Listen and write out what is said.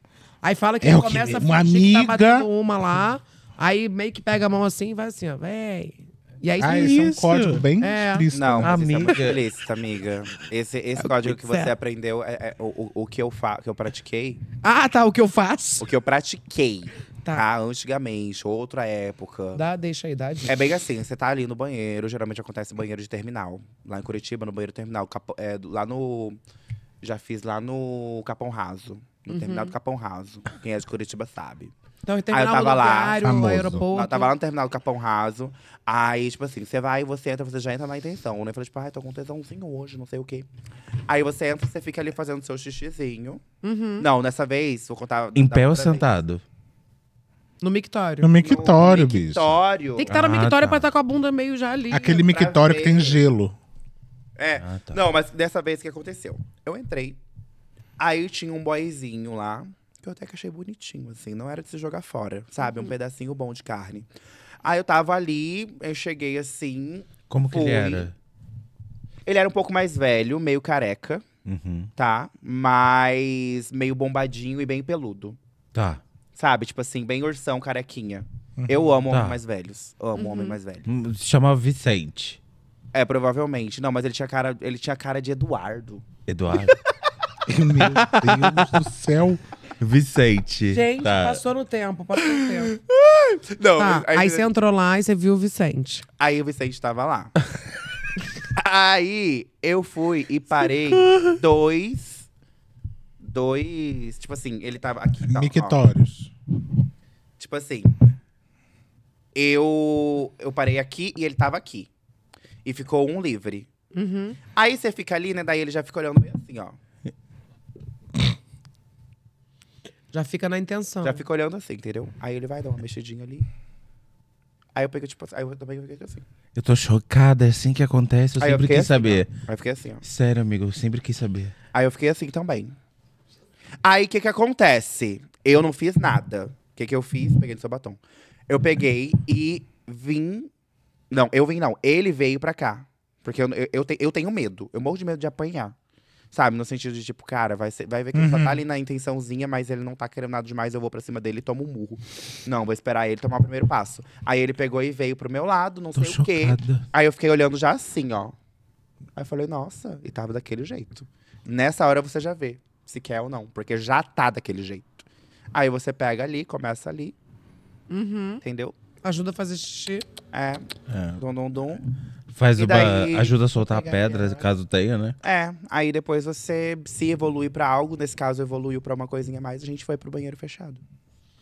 Aí fala que É ele o que- começa a uma fingir que tá amiga- batendo uma lá, aí meio que pega a mão assim e vai assim, ó, véi. E aí Ah, esse é um isso? código bem É. explícito. Não, né? mas isso é muito Amiga. explícito, amiga. Esse, esse código que você certo. aprendeu é, é o, o, o que, eu fa que eu pratiquei. Ah, tá, o que eu faço? O que eu pratiquei, Tá. tá? Antigamente, outra época. Dá, deixa a dica. É bem assim, você tá ali no banheiro, geralmente acontece banheiro de terminal. Lá em Curitiba, no banheiro terminal. Capo- é, lá no. Já fiz lá no Capão Raso. No Uhum. terminal do Capão Raso. Quem é de Curitiba sabe. Então, terminal tava lá, famoso. aeroporto. Eu tava lá no terminal do Capão Raso. Aí, tipo assim, você vai, você entra, você já entra na intenção, né? Eu falei, tipo, ai, tô com tesãozinho hoje, não sei o quê. Aí você entra, você fica ali fazendo seu xixizinho. Uhum. Não, nessa vez, vou contar. Em pé ou vez. sentado? No mictório. No mictório, No bicho. mictório. Tem que estar no Ah, mictório tá. pra estar com a bunda meio já ali. Aquele pra mictório que tem gelo. É. Ah, tá. Não, mas dessa vez o que aconteceu? Eu entrei. Aí tinha um boyzinho lá, que eu até que achei bonitinho, assim. Não era de se jogar fora, sabe? Um pedacinho bom de carne. Aí eu tava ali, eu cheguei assim. Como que ele Fui. era? Ele era um pouco mais velho, meio careca, Uhum. tá? Mas meio bombadinho e bem peludo. Tá. Sabe? Tipo assim, bem ursão, carequinha. Eu amo Tá. homens mais velhos. Amo Uhum. homem mais velho. Hum, Se chamava Vicente. É, provavelmente. Não, mas ele tinha cara, ele tinha cara de Eduardo. Eduardo. Meu Deus do céu. Vicente. Gente, tá. passou no tempo, passou no tempo. Não, Tá, aí você entrou lá e você viu o Vicente. Aí o Vicente tava lá. aí eu fui e parei dois. Dois. Tipo assim, ele tava aqui. Tá, ó. Mictórios. Tipo assim. Eu, eu parei aqui e ele tava aqui. E ficou um livre. Uhum. Aí você fica ali, né? Daí ele já fica olhando bem assim, ó. Já fica na intenção. Já fica olhando assim, entendeu? Aí ele vai dar uma mexidinha ali. Aí eu peguei, tipo assim. Aí eu também fiquei assim. Eu tô chocada, é assim que acontece. Eu Aí eu sempre fiquei quis assim, saber. Aí eu fiquei assim, ó. Sério, amigo, eu sempre quis saber. Aí eu fiquei assim também. Aí o que que acontece? Eu não fiz nada. O que que eu fiz? Peguei no seu batom. Eu peguei e vim. Não, eu vim não. Ele veio pra cá. Porque eu, eu, eu, te- eu tenho medo. Eu morro de medo de apanhar. Sabe? No sentido de, tipo, cara, vai, ser- vai ver que ele só tá ali na intençãozinha, mas ele não tá querendo nada demais, eu vou pra cima dele e tomo um murro. Não, vou esperar ele tomar o primeiro passo. Aí ele pegou e veio pro meu lado, não Tô sei o quê. chocada. Aí eu fiquei olhando já assim, ó. Aí eu falei, nossa, e tava daquele jeito. Nessa hora você já vê se quer ou não, porque já tá daquele jeito. Aí você pega ali, começa ali, Uhum. entendeu? Ajuda a fazer xixi. É, É. dum, dum, dum. Faz E uma. daí- Ajuda a soltar a pedra, caso tenha, né? É, aí depois você se evolui pra algo, nesse caso evoluiu pra uma coisinha mais, a gente foi pro banheiro fechado.